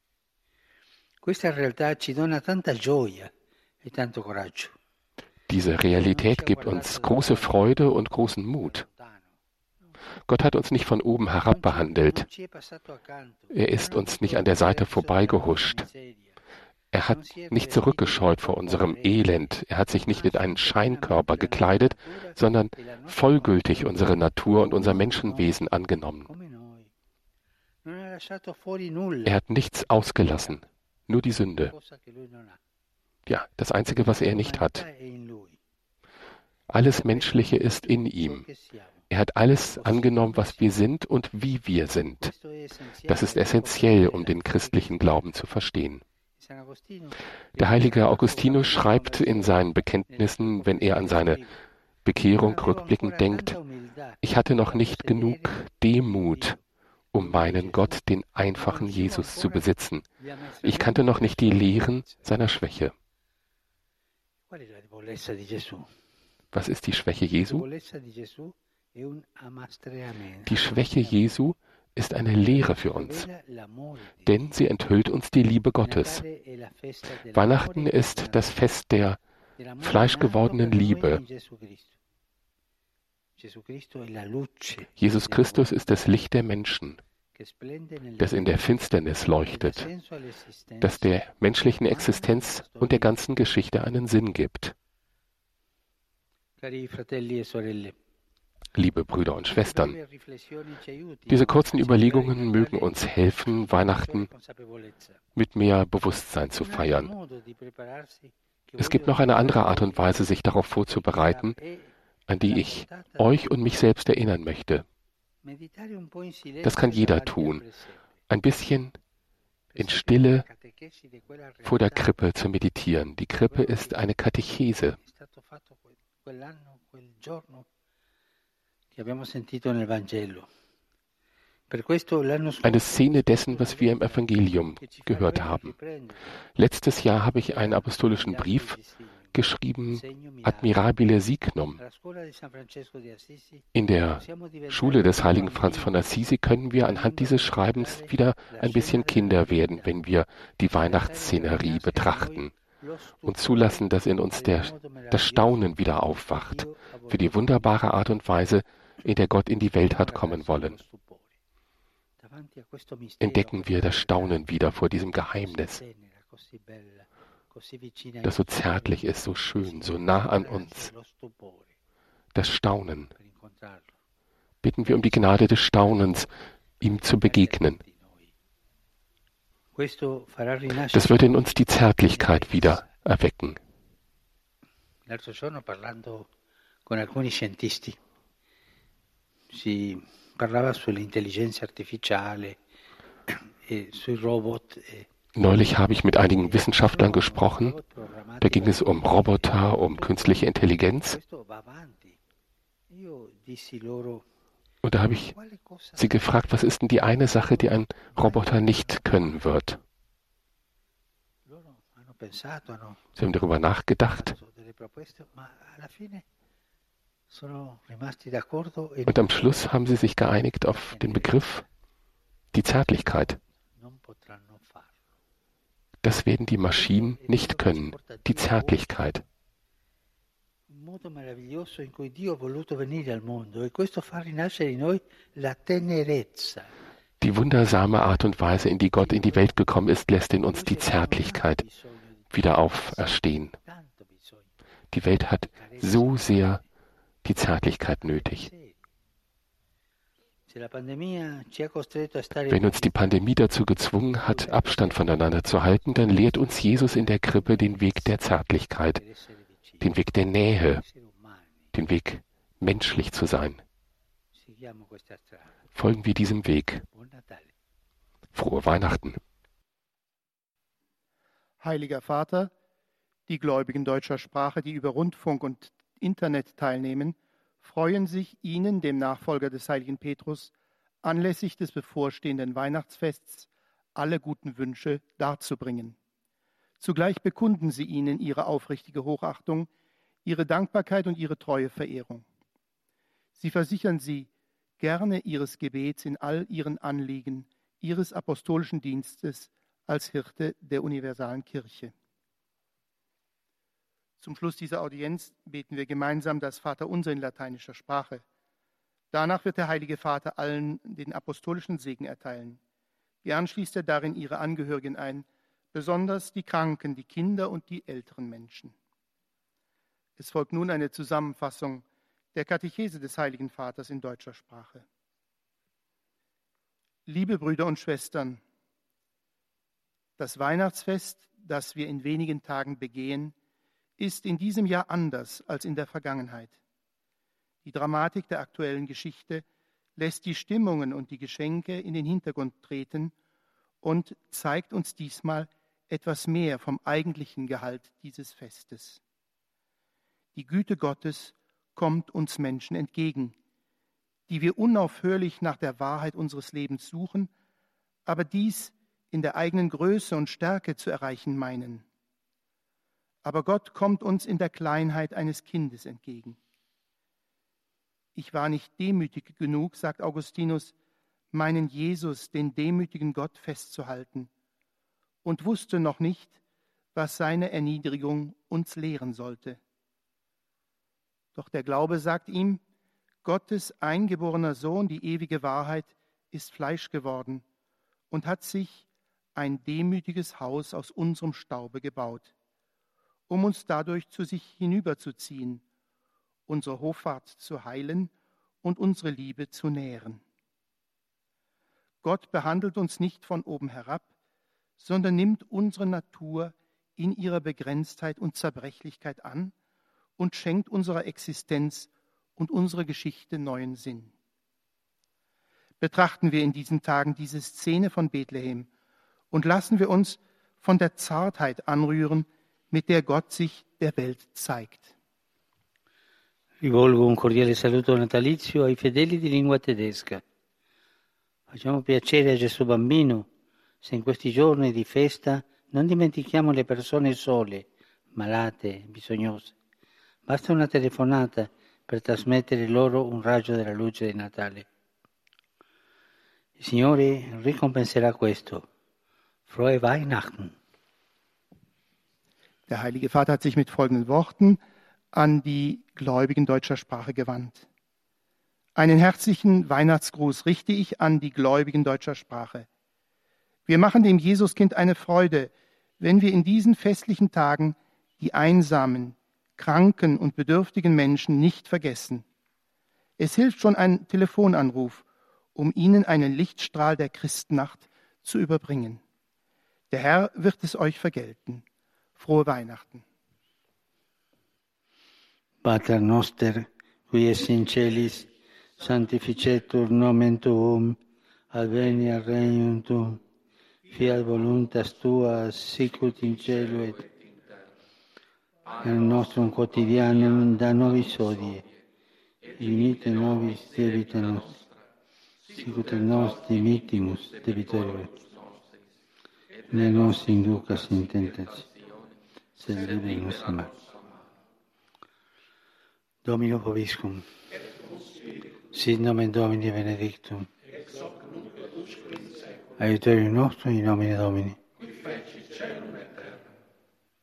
Diese Realität gibt uns große Freude und großen Mut. Gott hat uns nicht von oben herab behandelt. Er ist uns nicht an der Seite vorbeigehuscht. Er hat nicht zurückgescheut vor unserem Elend. Er hat sich nicht in einen Scheinkörper gekleidet, sondern vollgültig unsere Natur und unser Menschenwesen angenommen. Er hat nichts ausgelassen, nur die Sünde. Ja, das Einzige, was er nicht hat. Alles Menschliche ist in ihm. Er hat alles angenommen, was wir sind und wie wir sind. Das ist essentiell, um den christlichen Glauben zu verstehen. Der heilige Augustinus schreibt in seinen Bekenntnissen, wenn er an seine Bekehrung rückblickend denkt, ich hatte noch nicht genug Demut, um meinen Gott, den einfachen Jesus, zu besitzen. Ich kannte noch nicht die Lehren seiner Schwäche. Was ist die Schwäche Jesu? Die Schwäche Jesu ist eine Lehre für uns, denn sie enthüllt uns die Liebe Gottes. Weihnachten ist das Fest der fleischgewordenen Liebe. Jesus Christus ist das Licht der Menschen, das in der Finsternis leuchtet, das der menschlichen Existenz und der ganzen Geschichte einen Sinn gibt. Liebe Brüder und Schwestern, diese kurzen Überlegungen mögen uns helfen, Weihnachten mit mehr Bewusstsein zu feiern. Es gibt noch eine andere Art und Weise, sich darauf vorzubereiten, an die ich euch und mich selbst erinnern möchte. Das kann jeder tun. Ein bisschen in Stille vor der Krippe zu meditieren. Die Krippe ist eine Katechese. Eine Szene dessen, was wir im Evangelium gehört haben. Letztes Jahr habe ich einen apostolischen Brief geschrieben, Admirabile Signum. In der Schule des heiligen Franz von Assisi können wir anhand dieses Schreibens wieder ein bisschen Kinder werden, wenn wir die Weihnachtsszenerie betrachten und zulassen, dass in uns der, das Staunen wieder aufwacht für die wunderbare Art und Weise, in der Gott in die Welt hat kommen wollen. Entdecken wir das Staunen wieder vor diesem Geheimnis, das so zärtlich ist, so schön, so nah an uns. Das Staunen. Bitten wir um die Gnade des Staunens, ihm zu begegnen. Das wird in uns die Zärtlichkeit wieder erwecken. Si parlava sull'intelligenza artificiale e sui robot. E Neulich habe ich mit einigen Wissenschaftlern gesprochen. Da ging es um Roboter, um künstliche Intelligenz. Und da habe ich sie gefragt, was ist denn die eine Sache, die ein Roboter nicht können wird? Sie haben darüber nachgedacht und am Schluss haben sie sich geeinigt auf den Begriff die Zärtlichkeit. Das werden die Maschinen nicht können, die Zärtlichkeit. e. Die wundersame Art und Weise, in die Gott in die Welt gekommen ist, lässt in uns die Zärtlichkeit wieder auferstehen. Die Welt hat so sehr die Zärtlichkeit nötig. Wenn uns die Pandemie dazu gezwungen hat, Abstand voneinander zu halten, dann lehrt uns Jesus in der Krippe den Weg der Zärtlichkeit, den Weg der Nähe, den Weg menschlich zu sein. Folgen wir diesem Weg. Frohe Weihnachten. Heiliger Vater, die Gläubigen deutscher Sprache, die über Rundfunk und Internet teilnehmen, freuen sich, Ihnen, dem Nachfolger des heiligen Petrus, anlässlich des bevorstehenden Weihnachtsfests alle guten Wünsche darzubringen. Zugleich bekunden sie Ihnen ihre aufrichtige Hochachtung, ihre Dankbarkeit und ihre treue Verehrung. Sie versichern Sie gerne Ihres Gebets in all Ihren Anliegen, Ihres apostolischen Dienstes als Hirte der universalen Kirche. Zum Schluss dieser Audienz beten wir gemeinsam das Vaterunser in lateinischer Sprache. Danach wird der Heilige Vater allen den apostolischen Segen erteilen. Gern schließt er darin ihre Angehörigen ein, besonders die Kranken, die Kinder und die älteren Menschen. Es folgt nun eine Zusammenfassung der Katechese des Heiligen Vaters in deutscher Sprache. Liebe Brüder und Schwestern, das Weihnachtsfest, das wir in wenigen Tagen begehen, ist in diesem Jahr anders als in der Vergangenheit. Die Dramatik der aktuellen Geschichte lässt die Stimmungen und die Geschenke in den Hintergrund treten und zeigt uns diesmal etwas mehr vom eigentlichen Gehalt dieses Festes. Die Güte Gottes kommt uns Menschen entgegen, die wir unaufhörlich nach der Wahrheit unseres Lebens suchen, aber dies in der eigenen Größe und Stärke zu erreichen meinen. Aber Gott kommt uns in der Kleinheit eines Kindes entgegen. Ich war nicht demütig genug, sagt Augustinus, meinen Jesus, den demütigen Gott, festzuhalten und wusste noch nicht, was seine Erniedrigung uns lehren sollte. Doch der Glaube sagt ihm, Gottes eingeborener Sohn, die ewige Wahrheit, ist Fleisch geworden und hat sich ein demütiges Haus aus unserem Staube gebaut um uns dadurch zu sich hinüberzuziehen, unsere Hoffart zu heilen und unsere Liebe zu nähren. Gott behandelt uns nicht von oben herab, sondern nimmt unsere Natur in ihrer Begrenztheit und Zerbrechlichkeit an und schenkt unserer Existenz und unserer Geschichte neuen Sinn. Betrachten wir in diesen Tagen diese Szene von Bethlehem und lassen wir uns von der Zartheit anrühren, mit der Gott sich der Welt zeigt. Rivolgo un cordiale saluto natalizio ai fedeli di lingua tedesca. Facciamo piacere a Gesù bambino se in questi giorni di festa non dimentichiamo le persone sole, malate, bisognose. Basta una telefonata per trasmettere loro un raggio della luce di Natale. Il Signore ricompenserà questo. Frohe Weihnachten. Der Heilige Vater hat sich mit folgenden Worten an die Gläubigen deutscher Sprache gewandt. Einen herzlichen Weihnachtsgruß richte ich an die Gläubigen deutscher Sprache. Wir machen dem Jesuskind eine Freude, wenn wir in diesen festlichen Tagen die einsamen, kranken und bedürftigen Menschen nicht vergessen. Es hilft schon ein Telefonanruf, um ihnen einen Lichtstrahl der Christnacht zu überbringen. Der Herr wird es euch vergelten. Frohe Weihnachten. Pater noster, qui es in celis, sanctificetur nomen tuum, adveniat regnum tuum, fiat voluntas tua, sicut in cielo et il nostrum quotidianum da nobis odie, dimite nobis debita nostra, sicut nos dimitimus debitoribus, ne nos inducas in tentazione, Sedremus sama. Domino Poviscum. Sit nomen Domini benedictum. Aiuterium nostrum in nomine Domini. Qui et terra.